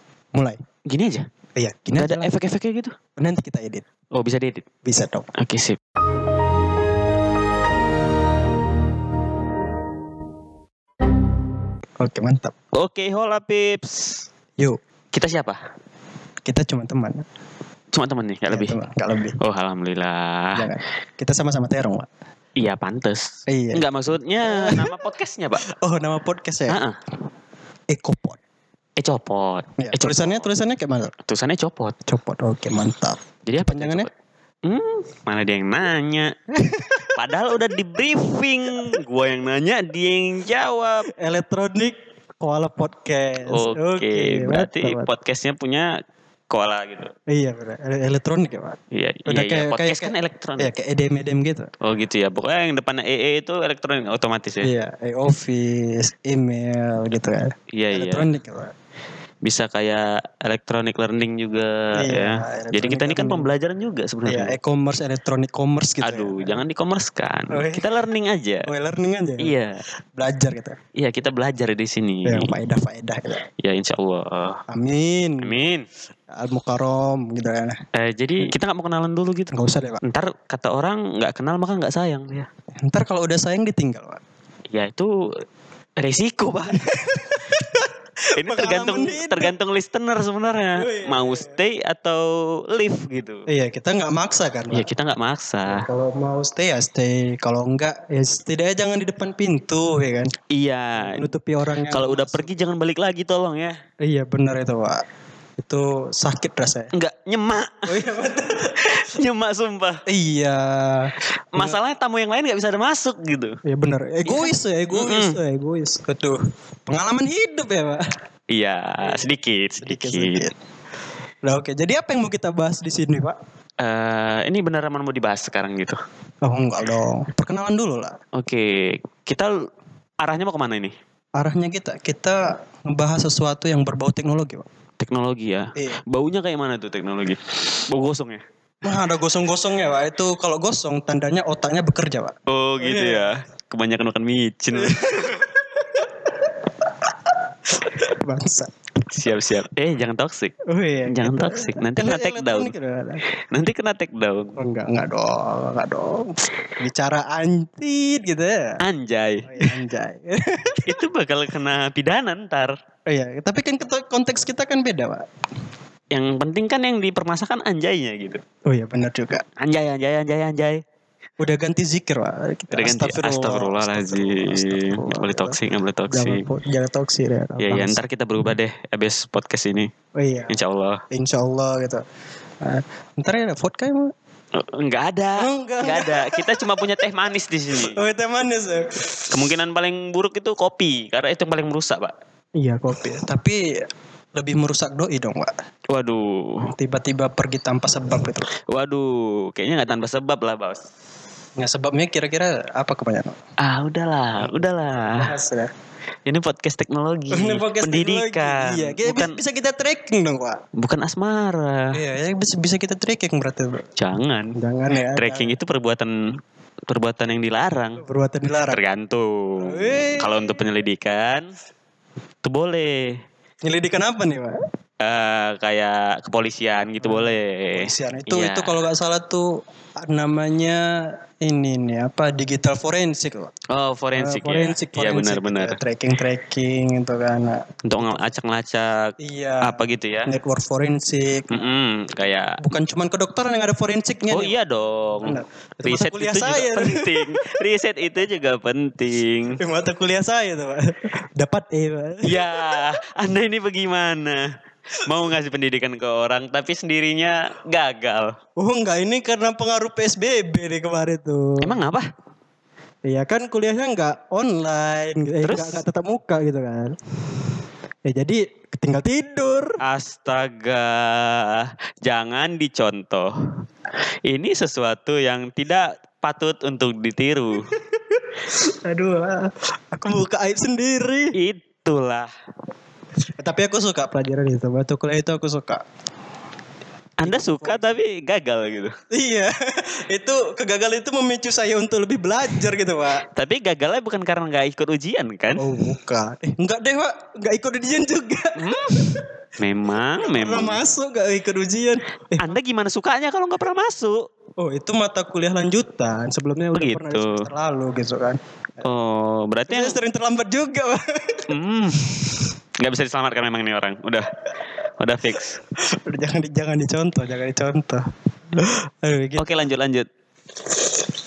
Mulai. Gini aja. Iya, gini Gak aja ada lah. efek-efeknya gitu. Nanti kita edit. Oh bisa diedit. Bisa dong. Oke sip. Oke, mantap. Oke hola pips. Yuk, Kita siapa? kita cuma teman. Cuma temen nih, Ya, gak lebih. teman. Nggak lebih. Oh alhamdulillah. Jangan. Kita sama-sama terong, Pak. Iya pantes. Iya. Enggak maksudnya nama podcastnya pak. Oh, nama podcast ya? Heeh. Ekopod. Eh copot. Ya, Eh, copot. tulisannya tulisannya kayak mana? Tulisannya copot. Copot. Oke, mantap. Jadi apa? Panjangannya? Hmm, mana dia yang nanya? Padahal udah di briefing. Gua yang nanya, dia yang jawab. Elektronik Koala Podcast. Oke, berarti mantap, mantap. podcastnya punya koala gitu. Iya, benar. Ele- Elektronik ya, Pak. Iya, Udah iya, iya. kayak- podcast kayak- kan elektronik. Iya, kayak EDM-EDM gitu. Oh gitu ya. Pokoknya yang depannya EE itu elektronik otomatis ya. Iya, eh, office, email gitu kan. Iya iya. Elektronik ya, Pak. Bisa kayak electronic learning juga Iya, ya. Jadi kita electronic ini kan learning. pembelajaran juga Iya, sebenarnya. e-commerce, elektronik commerce gitu. Aduh, ya. jangan di commerce kan. Oh, iya. Kita learning aja. Oh, learning aja. ya? Iya. Belajar gitu. Iya, kita belajar di sini. Ya, faedah faedah gitu. Ya insya Allah. Amin. Amin. Al Mukarom gitu kan. Eh, jadi kita nggak mau kenalan dulu gitu. Enggak usah deh, Pak. Ntar kata orang nggak kenal maka nggak sayang ya. Ntar kalau udah sayang ditinggal, Pak. Ya itu resiko pak. Ini Pengalaman tergantung hidup. tergantung listener sebenarnya Oh, iya. mau stay atau leave gitu. Iya, kita nggak maksa kan, Ya Pak. kita nggak maksa. Kalau mau stay ya stay, kalau enggak ya setidaknya jangan di depan pintu ya kan. Iya. Menutupi orang yang Kalau udah masuk. pergi jangan balik lagi tolong ya. Iya, benar itu, Pak. Itu sakit rasanya. Enggak nyemak, Oh iya, betul. nyemak sumpah. iya. Masalahnya tamu yang lain nggak bisa ada masuk gitu. Ya benar, egois ya, egois, ya, egois. Aduh, pengalaman hidup ya, Pak. Iya, sedikit, sedikit. Sedikit-sedikit. Nah, oke. Jadi apa yang mau kita bahas di sini, Pak? Eh, ini beneran mau dibahas sekarang gitu. Oh, enggak dong. Perkenalan dulu lah. Oke, kita l- arahnya mau kemana ini? Arahnya kita kita ngebahas sesuatu yang berbau teknologi, Pak. Teknologi ya. Iya. Baunya kayak mana tuh teknologi? Bau gosong ya? Nah, ada gosong-gosongnya, Pak. Itu kalau gosong tandanya otaknya bekerja, Pak. Oh gitu iya. ya. Kebanyakan makan micin. Bangsa. Siap-siap. Eh jangan toxic. Oh iya. Jangan toxic. Nanti kena take down. Nanti kena take down. Oh, enggak, enggak dong, enggak dong. Bicara anti gitu ya. Anjay. Oh, iya, anjay. Itu bakal kena pidana ntar. oh iya, tapi kan kita, konteks kita kan beda, Pak. Yang penting kan yang dipermasakan anjaynya gitu. Oh iya, benar juga. Anjay, anjay, anjay, anjay. Udah ganti zikir, Pak. Kita Udah ganti astagfirullahaladzim. astagfirullah. Nggak boleh toxic, nggak boleh Jangan, toxic. po- jangan toksik ya. Ya, ya Bangsa. ntar kita berubah deh abis podcast ini. Oh iya. Insya Allah. Insya Allah gitu. Eh, ntar ya ada vodka emang? Eh, Nggak ada. Oh, nggak. Nggak ada. Kita cuma punya teh manis di sini. Oh teh manis ya? Kemungkinan paling buruk itu kopi. Karena itu yang paling merusak, Pak. Iya kopi. Tapi lebih merusak doi dong pak. Waduh. Tiba-tiba pergi tanpa sebab gitu. Waduh, kayaknya nggak tanpa sebab lah, Bos. Nah sebabnya kira-kira apa kebanyakan? Ah, udahlah, udahlah. Bahas ya. Ini podcast teknologi, Ini podcast iya, pendidikan, teknologi. Iya, kita bukan bisa kita tracking dong pak. bukan asmara. Iya, ya, bisa, bisa kita tracking berarti Pak. Jangan. Jangan ya. Tracking itu perbuatan perbuatan yang dilarang. jangan. Perbuatan dilarang. Tergantung. Wih. Kalau untuk penyelidikan itu boleh. Penyelidikan apa nih pak? Eh kayak kepolisian gitu boleh. Hmm. Kepolisian itu Iya. itu kalau nggak salah tuh namanya ini nih apa digital forensik pak. Oh, Eh, forensik, forensik, ya. Iya forensik gitu benar-benar. ya, tracking tracking gitu kan Nah, Untuk ngelacak-ngelacak iya apa gitu ya. network forensik Mm-mm, kayak bukan cuman kedokteran yang ada forensiknya Oh nih. iya dong. Benar. Itu mata Riset kuliah itu juga saya. penting. Riset itu juga penting. Di mata kuliah saya tuh pak dapat E pak Ya, Anda ini bagaimana? Mau ngasih pendidikan ke orang tapi sendirinya gagal. oh enggak ini karena pengaruh PSBB nih kemarin tuh Emang apa? iya kan kuliahnya enggak online gitu. eh, Terus? enggak, enggak tetap muka gitu kan ya jadi tinggal tidur Astaga, jangan dicontoh. Ini sesuatu yang tidak patut untuk ditiru. aduh ah, aku buka aib sendiri Itulah. Eh, tapi aku suka pelajaran itu mata kuliah itu aku suka Anda suka tapi gagal gitu. Iya, itu kegagalan itu memicu saya untuk lebih belajar gitu pak. Tapi gagalnya bukan karena nggak ikut ujian kan? Oh bukan, eh, enggak deh pak, enggak ikut ujian juga. Memang, Pernah memang. masuk enggak ikut ujian. Eh, Anda gimana sukanya kalau nggak pernah masuk? oh itu mata kuliah lanjutan, sebelumnya udah pernah Begitu. semester lalu gitu kan. Oh, berarti Saya yang- sering terlambat juga pak. Hmm. Nggak bisa diselamatkan memang ini orang. Udah. Udah fix. Aduh, jangan di- jangan dicontoh, jangan dicontoh. Aduh, gitu. Oke, lanjut lanjut.